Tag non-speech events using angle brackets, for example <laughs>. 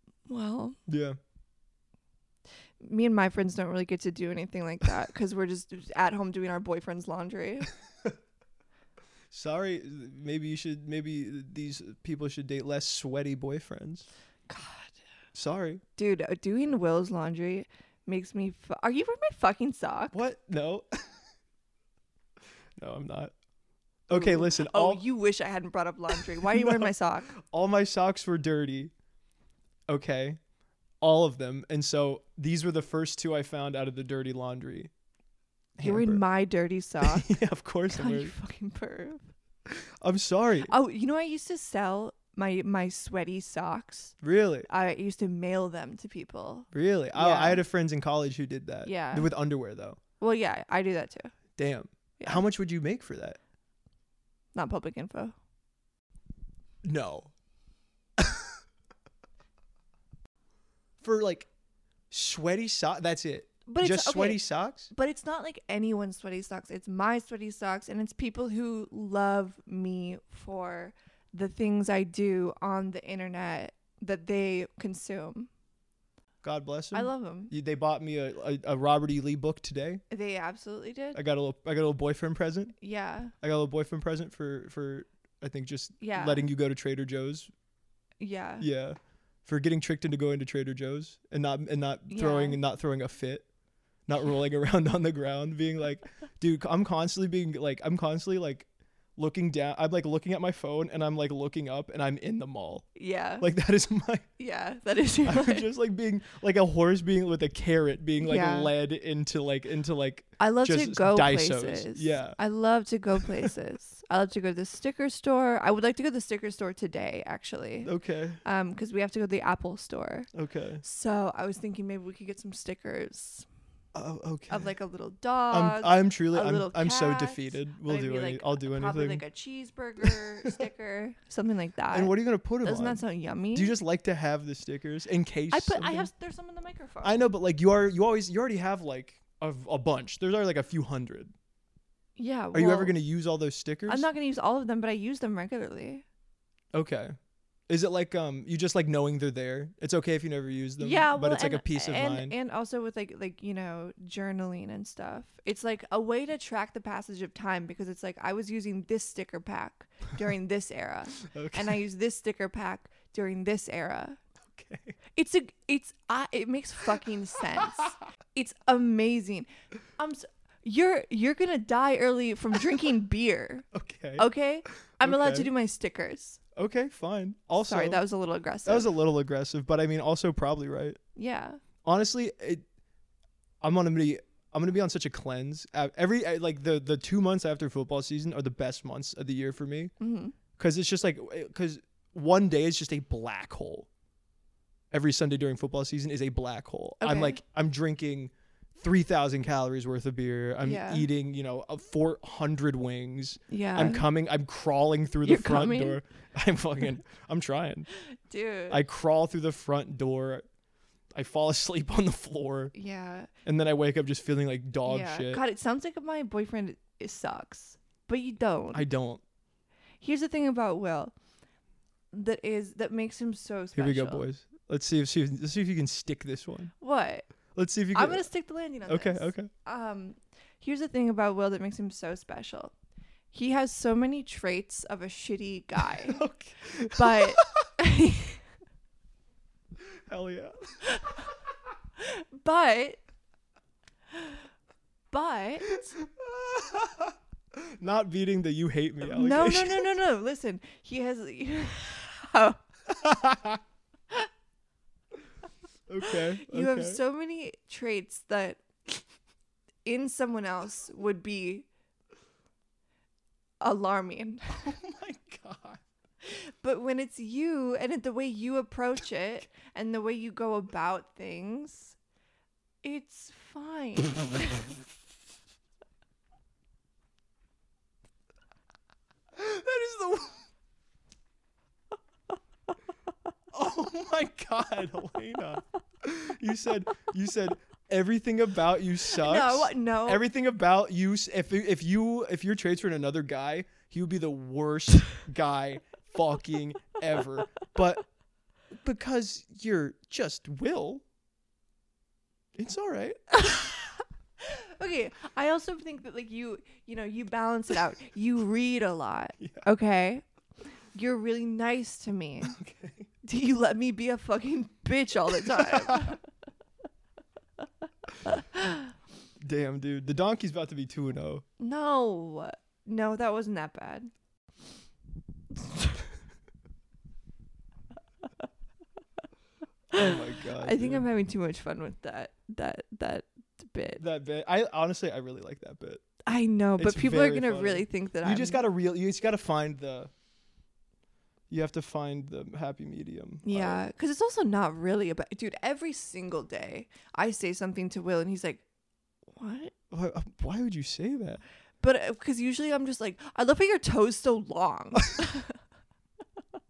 well. Yeah. Me and my friends don't really get to do anything like that because we're just at home doing our boyfriend's <laughs> laundry. Sorry. Maybe you should, maybe these people should date less sweaty boyfriends. God, Sorry. dude, uh, doing Will's laundry makes me. Fu- Are you wearing my fucking sock? What? No. <laughs> no, I'm not. Okay, Ooh. listen. Oh, all, you wish I hadn't brought up laundry. <laughs> Why are you wearing No. my sock? all my socks were dirty. Okay. All of them. And so these were the first two I found out of the dirty laundry. You're in hamper. my <laughs> dirty sock. <laughs> yeah, of course God, I'm you wearing. fucking perv. I'm sorry. Oh, you know I used to sell my my sweaty socks. Really? I used to mail them to people. Really? Oh, Yeah. I had a friends in college who did that. Yeah. With underwear though. Well, yeah, I do that too. Damn. Yeah. How much would you make for that? Not public info. No. <laughs> for like sweaty sock. That's it. But Just it's okay, sweaty socks? But it's not like anyone's sweaty socks. It's my sweaty socks, and it's people who love me for the things I do on the internet that they consume. God bless them. I love them. You- they bought me a, a, a Robert E. Lee book today. They absolutely did. I got a little I got a little boyfriend present. Yeah, I got a little boyfriend present for for I think just Yeah. letting you go to Trader Joe's. yeah. Yeah. For getting tricked into going to Trader Joe's and not and not throwing Yeah. and not throwing a fit. Not rolling around <laughs> on the ground being like, dude, I'm constantly being like I'm constantly like looking down. I'm like looking at my phone and I'm like looking up and I'm in the mall. <laughs> Yeah, Like that is my yeah, that is <laughs> your I'm life. just like being like a horse being with a carrot being like Yeah. led into like into like I love to just go Daisos. places. Yeah. I love to go places. <laughs> I love to go to the sticker store. I would like to go to the sticker store today, actually, okay, um, because we have to go to the Apple store. okay. So I was thinking maybe we could get some stickers Oh, okay. of like a little dog. I'm, I'm truly, a I'm, little I'm so cat, defeated. We'll maybe, do any, like, I'll do Probably anything. like a <laughs> cheeseburger sticker, something like that. and what are you gonna put them Doesn't on? that sound yummy? do you just like to have the stickers in case? I put. I something- have. There's some on the microphone. I know, but like you are, you always, you already have like a, a bunch. There's already like a few hundred. yeah. Are you ever well, gonna use all those stickers? I'm not gonna use all of them, but I use them regularly. Okay. Is it like um you just like knowing they're there? It's okay if you never use them. yeah, but well, it's like and, a peace of and, mind. and also with like like you know journaling and stuff. It's like a way to track the passage of time because it's like I was using this sticker pack during this era, <laughs> okay. and I used this sticker pack during this era. <laughs> okay. It's a it's I it makes fucking <laughs> sense. it's amazing. I'm s you're you're gonna die early from <laughs> drinking beer. Okay. Okay, I'm allowed to Okay. do my stickers. Okay, fine. Also Sorry, that was a little aggressive. that was a little aggressive, but I mean also probably right. yeah. honestly, it, I'm gonna be I'm gonna be on such a cleanse. Uh, Every uh, like the the two months after football season are the best months of the year for me hmm because it's just like because one day is just a black hole. Every Sunday during football season is a black hole. Okay. I'm like I'm drinking. 3000 calories worth of beer. I'm Yeah. eating, you know, a 400 wings. Yeah. I'm coming. I'm crawling through You're the front coming? door. <laughs> I'm fucking I'm trying. Dude. I crawl through the front door. I fall asleep on the floor. yeah. And then I wake up just feeling like dog yeah. shit. God, it sounds like my boyfriend it sucks, but you don't. I don't. Here's the thing about Will that is that makes him so Here special. we go, boys. Let's see if see, let's see if you can stick this one. What? Let's see if you can. I'm gonna stick the landing on okay, this. okay. Um, here's the thing about Will that makes him so special. He has so many traits of a shitty <laughs> guy, Okay. but Hell yeah. <laughs> but but Not beating the you hate me allegation. <laughs> no no no no no. Listen, he has. <laughs> oh. Okay. you okay. have so many traits that in someone else would be alarming <laughs> Oh my god. but when it's you and it, the way you <laughs> approach it and the way you go about things it's <laughs> fine That is the. <laughs> oh my god, Elena! You said you said everything about you sucks. no no Everything about you. s- If if you if your traits were in another guy, he would be <laughs> the worst guy fucking ever. But because you're just Will, it's <laughs> all right. okay i also think that like you you know you balance it <laughs> out you read a lot Yeah. okay you're really nice to me <laughs> Okay. do you let me be a fucking bitch all the <laughs> time Damn, dude, the donkey's about to be two and oh. <gasps> zero. No. No, that wasn't that bad. Oh my god. I think dude. I'm having too much fun with that that that bit. that bit. I honestly, I really like that bit. I know, but It's people are very gonna funny. really think that you I'm just gotta real. You just gotta find the. You have to find the happy medium. of it. Yeah, because it's also not really about dude, every single day I say something to Will and he's like, What? Why, uh, why would you say that? But because usually I'm just like, I love how your toes so long. <laughs>